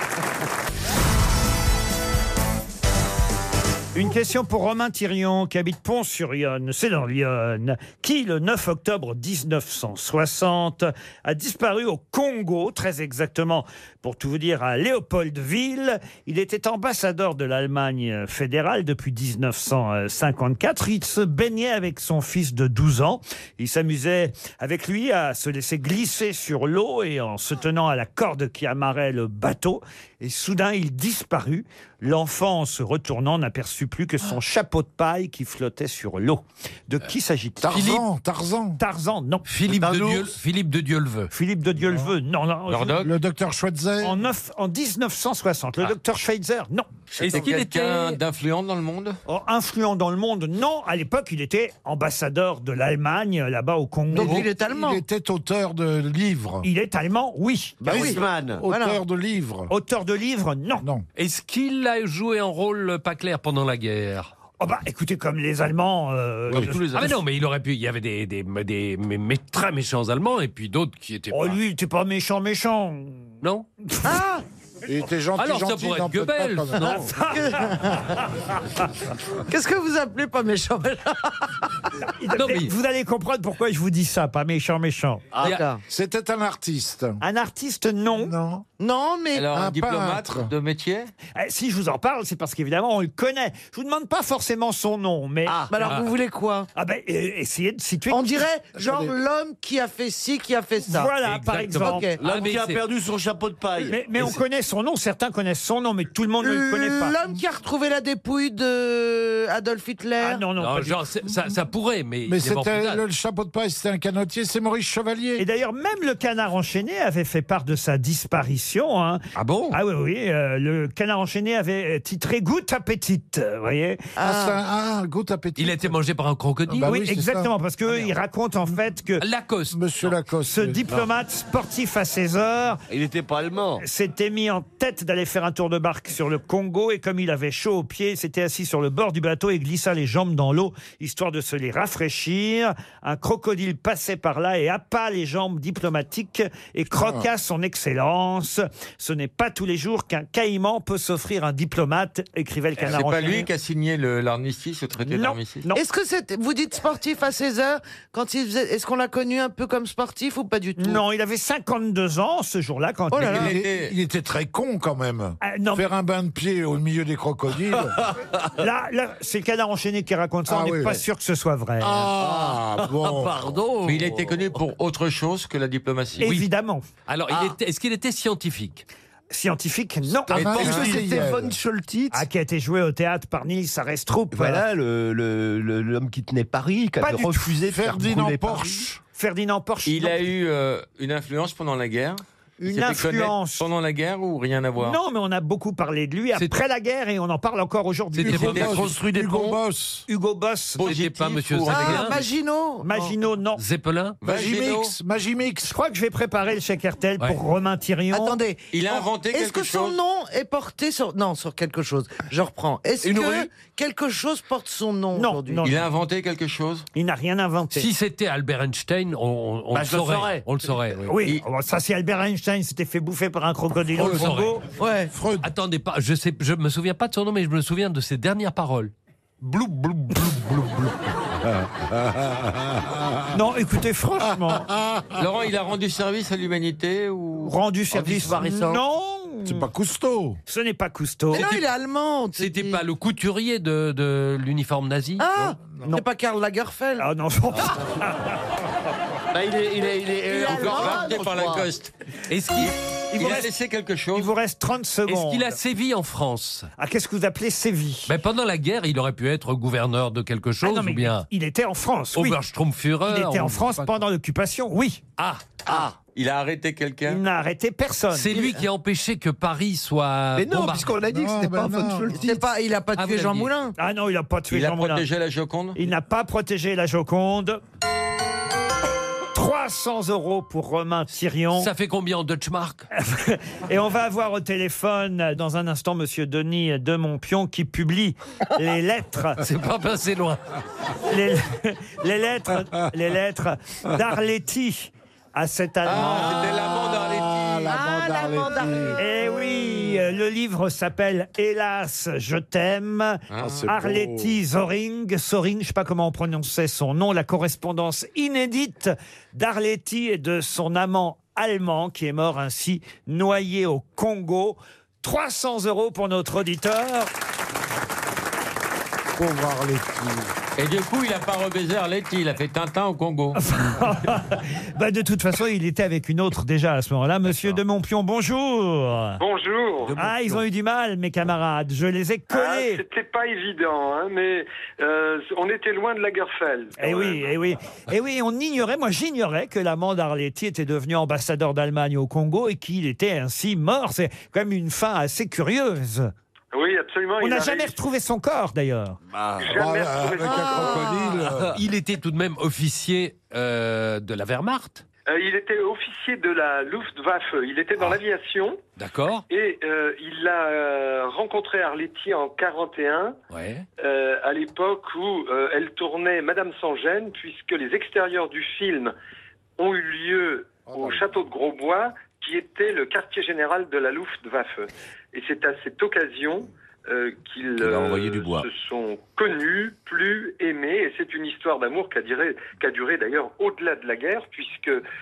Une question pour Romain Thirion, qui habite Pont-sur-Yonne, c'est dans l'Yonne, qui, le 9 octobre 1960, a disparu au Congo, très exactement, pour tout vous dire, à Léopoldville. Il était ambassadeur de l'Allemagne fédérale depuis 1954. Il se baignait avec son fils de 12 ans. Il s'amusait avec lui à se laisser glisser sur l'eau et en se tenant à la corde qui amarrait le bateau. Et soudain, il disparut. L'enfant, en se retournant, n'aperçut plus que Ah. son chapeau de paille qui flottait sur l'eau. De qui s'agit-il Tarzan, Tarzan. Tarzan, non. Euh, Philippe de, Dieu, Philippe de Dieuleveux. Philippe de Dieuleveux, non. non, Murdoch Le docteur Schweitzer En, neuf- en 1960. Le docteur Schweitzer, non. Est-ce qu'il était d'influent dans le monde Oh, influent dans le monde, non. À l'époque, il était ambassadeur de l'Allemagne, là-bas au Congo. Il était auteur de livres. Il est allemand, oui. Bah oui. Griezmann. Auteur Voilà. de livres. Auteur de livres, non. Non. Est-ce qu'il a joué un rôle pas clair pendant la guerre Oh bah écoutez, comme les Allemands. euh, Comme tous les Ah mais non, mais il aurait pu. Il y avait des, des, des- mais- mais très méchants Allemands et puis d'autres qui étaient. Oh, lui, il était pas méchant, méchant. Non Il était gentil, Alors ça gentil, pourrait non, être peut-être pas Goebbels, quand même. non Qu'est-ce que vous appelez pas méchant Non, mais- Vous allez comprendre pourquoi je vous dis ça, pas méchant, méchant. Ah, C'était un artiste. Un artiste, non. Non. Non, mais. Alors, un, Un diplomate peintre. de métier Eh, si je vous en parle, c'est parce qu'évidemment, on le connaît. Je vous demande pas forcément son nom, mais. Ah, Bah alors, vous voulez quoi Ah, ben, euh, essayez de situer. On dirait, genre, euh, Attendez. l'homme qui a fait ci, qui a fait ça. Voilà, par exemple. Ok. L'homme qui a c'est- perdu son chapeau de paille. Mais, mais on connaît son nom, certains connaissent son nom, mais tout le monde ne le connaît pas. L'homme qui a retrouvé la dépouille de Adolf Hitler. Ah non, non. Non, genre, c'est- ça, ça pourrait, mais. Mais c'est mort plus c'était tard. le chapeau de paille, c'était un canotier, c'est Maurice Chevalier. Et d'ailleurs, même le canard enchaîné avait fait part de sa disparition. hein. Ah bon Ah oui, oui. euh, le canard enchaîné avait euh, titré Goutte appétite, vous voyez Ah, c'est un- ah, goutte appétit. Il a été mangé par un crocodile. Bah oui, oui, c'est exactement, ça. parce qu'eux, ils racontent en fait que Lacoste. Monsieur Lacoste. ce diplomate sportif à 16 heures Il n'était pas allemand. s'était mis en tête d'aller faire un tour de barque sur le Congo et comme il avait chaud aux pieds, il s'était assis sur le bord du bateau et glissa les jambes dans l'eau, histoire de se les rafraîchir. Un crocodile passait par là et appa les jambes diplomatiques et croqua son excellence. Ce n'est pas tous les jours qu'un caïman peut s'offrir un diplomate, écrivait le Eh, C'est canard pas Ah, enchaîné. lui qui a signé le- l'armistice, le traité Non, d'armistice non. Est-ce que c'était. Vous dites sportif à 16 heures, quand il faisait- Est-ce qu'on l'a connu un peu comme sportif ou pas du tout Non, il avait 52 ans ce jour-là quand Oh là il- là. Il, Il est- était- il était très con quand même. Ah, non, Faire un bain de pied au milieu des crocodiles. Là, là, c'est le canard enchaîné qui raconte ça. Ah on n'est oui, pas ouais. sûr que ce soit vrai. ah bon. Pardon. Mais il était connu pour autre chose que la diplomatie. Évidemment. Ah. Alors, il était- est-ce qu'il était scientifique Scientifique, non. Ah, mince, Est-ce que il y c'était a- Von Scholtitz Ah, qui a été joué au théâtre par Nils Arestrup. Voilà le- le- le- l'homme qui tenait Paris, qui Pas avait du tout. refusé de faire Ferdinand brûler Paris. Porsche. Ferdinand Porsche. Il non. a eu euh, une influence pendant la guerre Une C'était connu influence. Pendant la guerre ou rien à voir Non, mais on a beaucoup parlé de lui après C'était- la guerre et on en parle encore aujourd'hui. C'était Hugo, pas- Il a Boss, construit des Hugo ponts. Boss. Hugo Boss. C'était pas Monsieur ou- Ah, Sénégal. Maginot Maginot, non. Zeppelin Vagino. Magimix. Magimix. Je crois que je vais préparer le chèque RTL Ouais. pour Romain Thirion. Attendez. Il a Non, inventé Est-ce quelque que son chose. nom est porté sur non sur quelque chose Je reprends. Est-ce Une que rue quelque chose porte son nom Non, aujourd'hui non. Il a inventé quelque chose Il n'a rien inventé. Si c'était Albert Einstein, on, on- on Bah, le je le saurait. saurais. On le saurait. oui. Oui, oh, ça c'est Albert Einstein s'était fait bouffer par un crocodile On au le Congo. Ouais. Freud. Attendez pas, je sais, je me souviens pas de son nom, mais je me souviens de ses dernières paroles. Blou, blou, blou, blou, blou. Non, écoutez, franchement, Laurent, il a rendu service à l'humanité ou rendu service. disparaissant. Non, C'est pas Cousteau. ce n'est pas Cousteau. Mais non, il est allemand. tu C'était dis. pas le couturier de, de l'uniforme nazi Ah, c'est pas Karl Lagerfeld. Ah non, Bah, il est, il est, il est- Il est euh, Encore allemand, raté je par crois. Lacoste. Est-ce qu'il il Il, vous a reste, laissé quelque il chose vous reste 30 secondes. est-ce qu'il a sévi en France Ah, qu'est-ce que vous appelez Séville Ben, Pendant la guerre, il aurait pu être gouverneur de quelque Ah chose non, mais ou bien il, il était en France, oui. Obersturmführer. Il était on- en France pendant l'occupation, oui. Ah, Ah, il a arrêté Il quelqu'un n'a arrêté personne. c'est lui qui a empêché que Paris soit Mais non, bombardé. puisqu'on a dit que Non, c'était bah pas Von non. Scholtitz. C'est pas. Il a pas Ah, tué vous Jean l'aviez. Moulin. Ah non, il n'a pas tué Il a Jean Moulin. protégé la Joconde Il n'a pas protégé la Joconde. 300 euros pour Romain Thirion. Ça fait combien en Deutschmark Et on va avoir au téléphone dans un instant Monsieur Denis de Montpion qui publie les lettres, C'est pas passé loin. les, les lettres, les lettres d'Arletty à cet Allemand. Ah, c'était l'amant d'Arletty. Ah, la mandarine. Eh oui, euh, le livre s'appelle Hélas, je t'aime. Ah, c'est Arletty Zoring, Soring, je sais pas comment on prononçait son nom, la correspondance inédite d'Arletty et de son amant allemand qui est mort ainsi noyé au Congo. 300 euros pour notre auditeur. Pauvre Arletty. Et du coup, il a pas rebaisé Arletty, il a fait Tintin au Congo. Bah, de toute façon, il était avec une autre déjà à ce moment-là. Monsieur de Montpion, bonjour. Bonjour. Ah, ils ont eu du mal, mes camarades. Je les ai Ah, collés. C'était pas évident, hein, mais euh, on était loin de Lagerfeld. Eh oui, eh oui. Eh oui, on ignorait, moi j'ignorais que l'amant d'Arletty était devenu ambassadeur d'Allemagne au Congo et qu'il était ainsi mort. C'est quand même une fin assez curieuse. Oui, absolument. On il n'a a jamais réussi. retrouvé son corps d'ailleurs. Bah, Jamais retrouvé son Ah. corps. Il était tout de même officier euh, de la Wehrmacht, Euh, il était officier de la Luftwaffe. Il était dans Ah. l'aviation. d'accord Et euh, il a euh, rencontré Arletty en 41, Ouais. euh, à l'époque où euh, elle tournait Madame sans gêne, puisque les extérieurs du film ont eu lieu au château de Grosbois, qui était le quartier général de la Luftwaffe. Et c'est à cette occasion euh, qu'ils Qu'il a euh, envoyé du bois. se sont connus, plus aimés, et c'est une histoire d'amour qui a duré, qui a duré d'ailleurs au-delà de la guerre, puisque